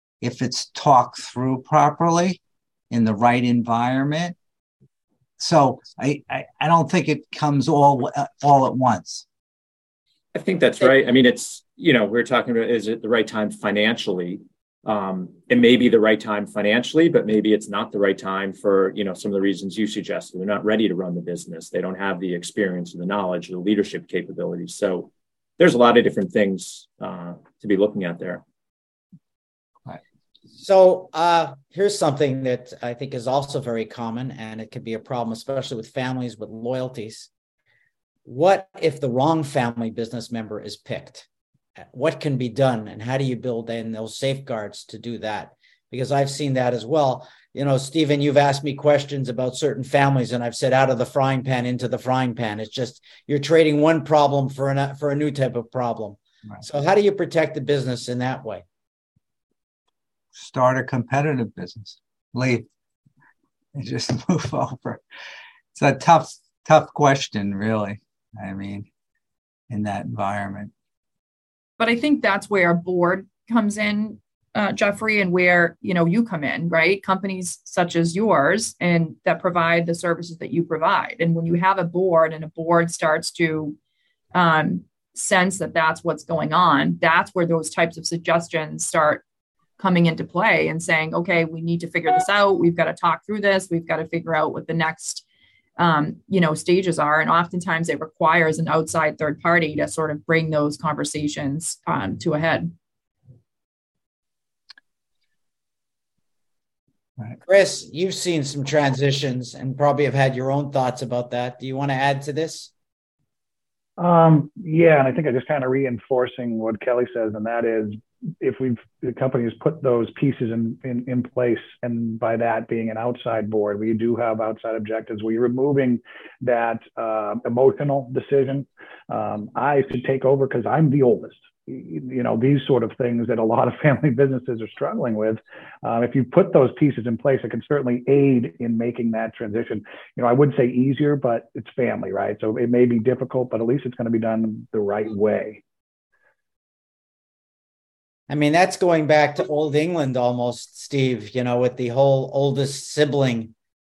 if it's talked through properly in the right environment. So I, I, I don't think it comes all all at once. I think that's right. I mean, it's, you know, we're talking about is it the right time financially? Um, it may be the right time financially, but maybe it's not the right time for, you know, some of the reasons you suggested. They're not ready to run the business. They don't have the experience and the knowledge, the leadership capabilities. So there's a lot of different things uh, to be looking at there. So uh, here's something that I think is also very common, and it could be a problem, especially with families with loyalties what if the wrong family business member is picked? What can be done, and how do you build in those safeguards to do that? because I've seen that as well. You know, Stephen, you've asked me questions about certain families, and I've said out of the frying pan into the frying pan. It's just you're trading one problem for an for a new type of problem. Right. So, how do you protect the business in that way? Start a competitive business. Leave. And just move over. It's a tough, tough question, really. I mean, in that environment. But I think that's where a board comes in uh, Jeffrey, and where you know you come in, right? Companies such as yours and that provide the services that you provide. And when you have a board and a board starts to um, sense that that's what's going on, that's where those types of suggestions start coming into play and saying, okay, we need to figure this out. We've got to talk through this. We've got to figure out what the next um, you know stages are and oftentimes it requires an outside third party to sort of bring those conversations um, to a head Chris, you've seen some transitions and probably have had your own thoughts about that. Do you want to add to this? Um, yeah, and I think I'm just kind of reinforcing what Kelly says, and that is if we've the company has put those pieces in, in, in place, and by that being an outside board, we do have outside objectives. We're removing that uh, emotional decision. Um, I should take over because I'm the oldest you know these sort of things that a lot of family businesses are struggling with uh, if you put those pieces in place it can certainly aid in making that transition you know i would say easier but it's family right so it may be difficult but at least it's going to be done the right way i mean that's going back to old england almost steve you know with the whole oldest sibling